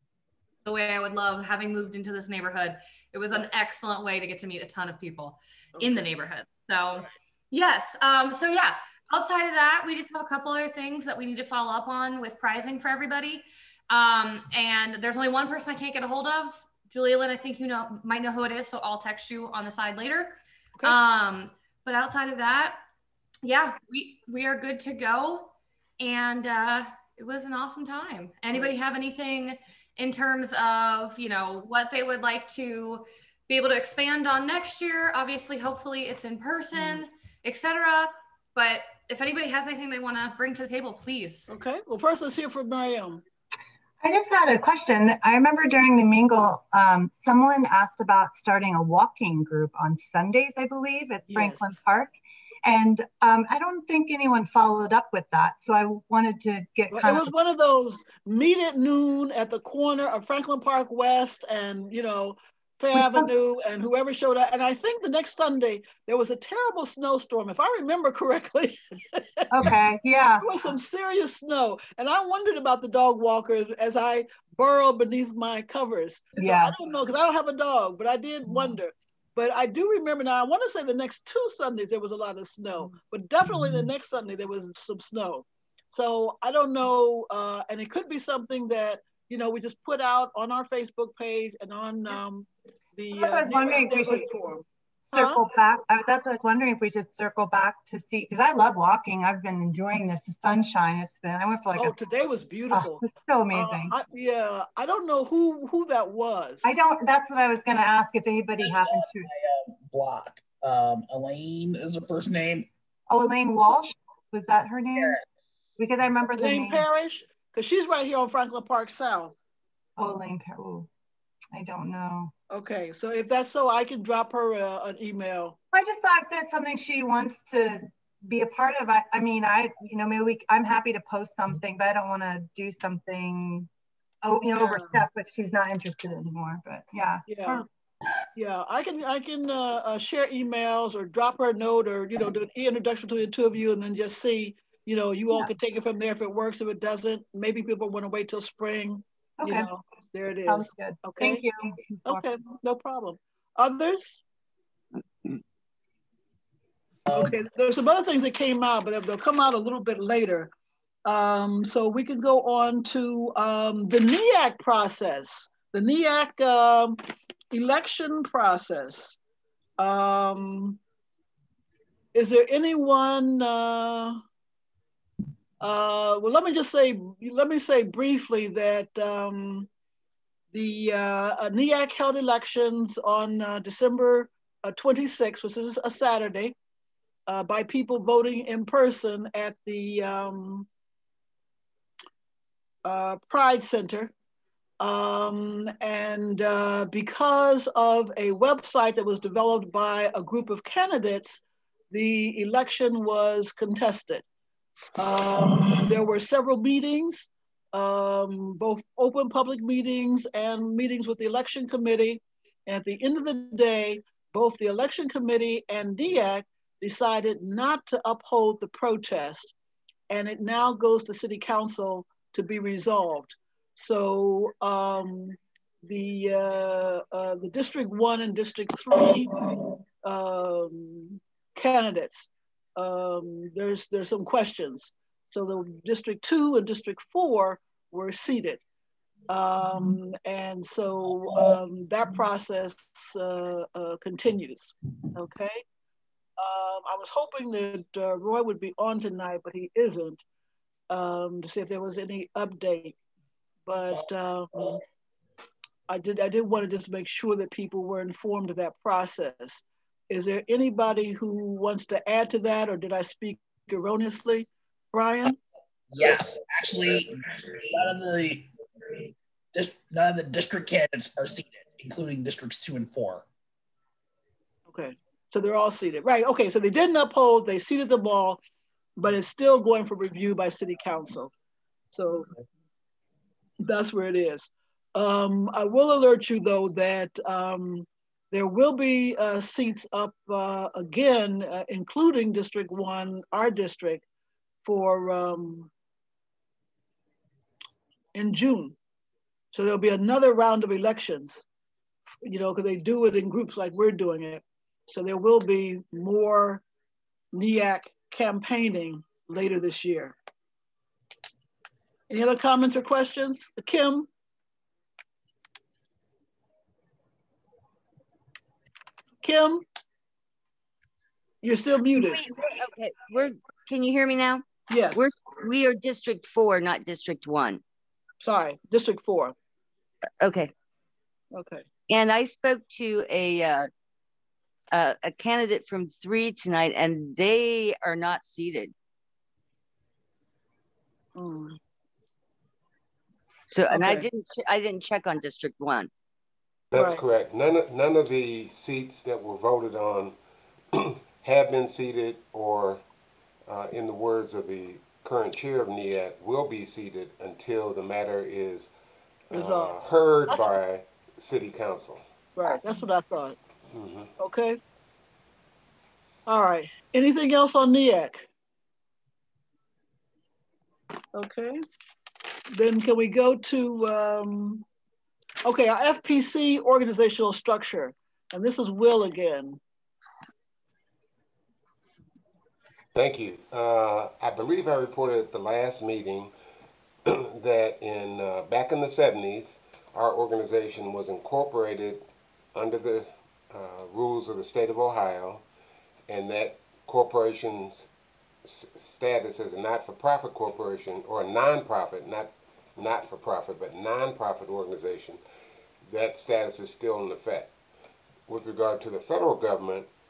the way I would love having moved into this neighborhood. It was an excellent way to get to meet a ton of people in the neighborhood. So, yes. Um, so, yeah, outside of that, we just have a couple other things that we need to follow up on with pricing for everybody. Um, and there's only one person I can't get a hold of. Julia Lynn, I think you know might know who it is, so I'll text you on the side later. Um, but outside of that, yeah, we we are good to go, and uh, it was an awesome time. Anybody have anything in terms of you know what they would like to be able to expand on next year? Obviously, hopefully, it's in person, etc. But if anybody has anything they want to bring to the table, please. Okay. Well, first let's hear from Miriam. I just had a question. I remember during the mingle, um, someone asked about starting a walking group on Sundays, I believe, at Franklin Park. And um, I don't think anyone followed up with that. So I wanted to get Well, it was one of those meet at noon at the corner of Franklin Park West and you know Fair Avenue and whoever showed up. And I think the next Sunday there was a terrible snowstorm, if I remember correctly. Okay, yeah. there was some serious snow, and I wondered about the dog walkers as I burrowed beneath my covers. So Yeah. I don't know because I don't have a dog, but I did wonder. But I do remember now. I want to say the next two Sundays there was a lot of snow, but definitely the next Sunday there was some snow. So I don't know, uh, and it could be something that you know we just put out on our Facebook page and on um, the. That's what I was uh, wondering if we should forum. Circle back. I, that's what I was wondering if we should circle back to see, because I love walking. I've been enjoying this. The sunshine. It's been, I went for like Oh, a, today was beautiful. it's so amazing. Uh, I, yeah, I don't know who who that was. I don't, that's what I was going to ask if anybody happened to. block. Um, Elaine is her first name. Oh, Elaine Walsh, was that her name? Because I remember the Elaine name. Parrish, because she's right here on Franklin Park South. Oh, Elaine Parrish. I don't know. Okay, so if that's so, I can drop her uh, an email. I just thought if that's something she wants to be a part of. I, I mean, I, you know, maybe we, I'm happy to post something, but I don't want to do something, oh, you know, Yeah. overstep, but she's not interested anymore. But yeah. Yeah. Yeah, I can I can uh, uh, share emails or drop her a note or you know do an introduction to the two of you and then just see you know you all can take it from there if it works if it doesn't maybe people want to wait till spring you Okay. know there it is Sounds good. okay Thank you. okay no problem others okay there's some other things that came out but they'll- come out a little bit later um, so we can go on to um, the NEAC process the NEAC um, election process. Um, is there anyone? Uh, uh, well, let me just say, let me say briefly that um, the uh, uh, NEAC held elections on uh, December uh, 26th, which is a Saturday, uh, by people voting in person at the um, uh, Pride Center. Um, and uh, because of a website that was developed by a group of candidates, the election was contested. Um, there were several meetings um, both open public meetings and meetings with the election committee. And at the end of the day, both the election committee and NEAC decided not to uphold the protest. And it now goes to city council to be resolved. So um, the, uh, uh, the District 1 and District 3 um, candidates, um, there's, there's some questions. So the District 2 and District 4 were seated. Um, and so um, that process uh, uh, continues, okay? Um, I was hoping that uh, Roy would be on tonight, but he isn't, um, to see if there was any update. But um, I did I did want to just make sure that people were informed of that process. Is there anybody who wants to add to that, or did I speak erroneously, Brian? Yes, actually, none of the none of the district candidates are seated, including districts two and four. Okay, so they're all seated, right? Okay, so they didn't uphold; they seated them all, but it's still going for review by City Council. So that's where it is. Um, I will alert you though that um, there will be uh, seats up uh, again, uh, including District One, our district, for um, in June. So there'll be another round of elections, you know, because they do it in groups like we're doing it. So there will be more NEAC campaigning later this year. Any other comments or questions? Kim? Kim? You're still muted. Wait, okay, we're, can you hear me now? Yes. We're, we are District Four, not District One. Sorry, District Four. Okay. Okay. And I spoke to a, uh, a, a candidate from three tonight and they are not seated. Mm. So, and I didn't, ch- I didn't check on District One. That's Right. correct. None of, none of the seats that were voted on have been seated or, uh, in the words of the current chair of NEAC, will be seated until the matter is uh, Resolved. heard That's- by city council. Right, that's what I thought. Mhm. Okay. All right. Anything else on NEAC? Okay. Then can we go to, um, okay, our FPC organizational structure. And this is Will again. Thank you. Uh, I believe I reported at the last meeting that in, uh, back in the seventies, our organization was incorporated under the, uh, rules of the state of Ohio, and that corporation's status as a not-for-profit corporation, or a nonprofit, not, not-for-profit, but nonprofit organization, that status is still in effect. With regard to the federal government,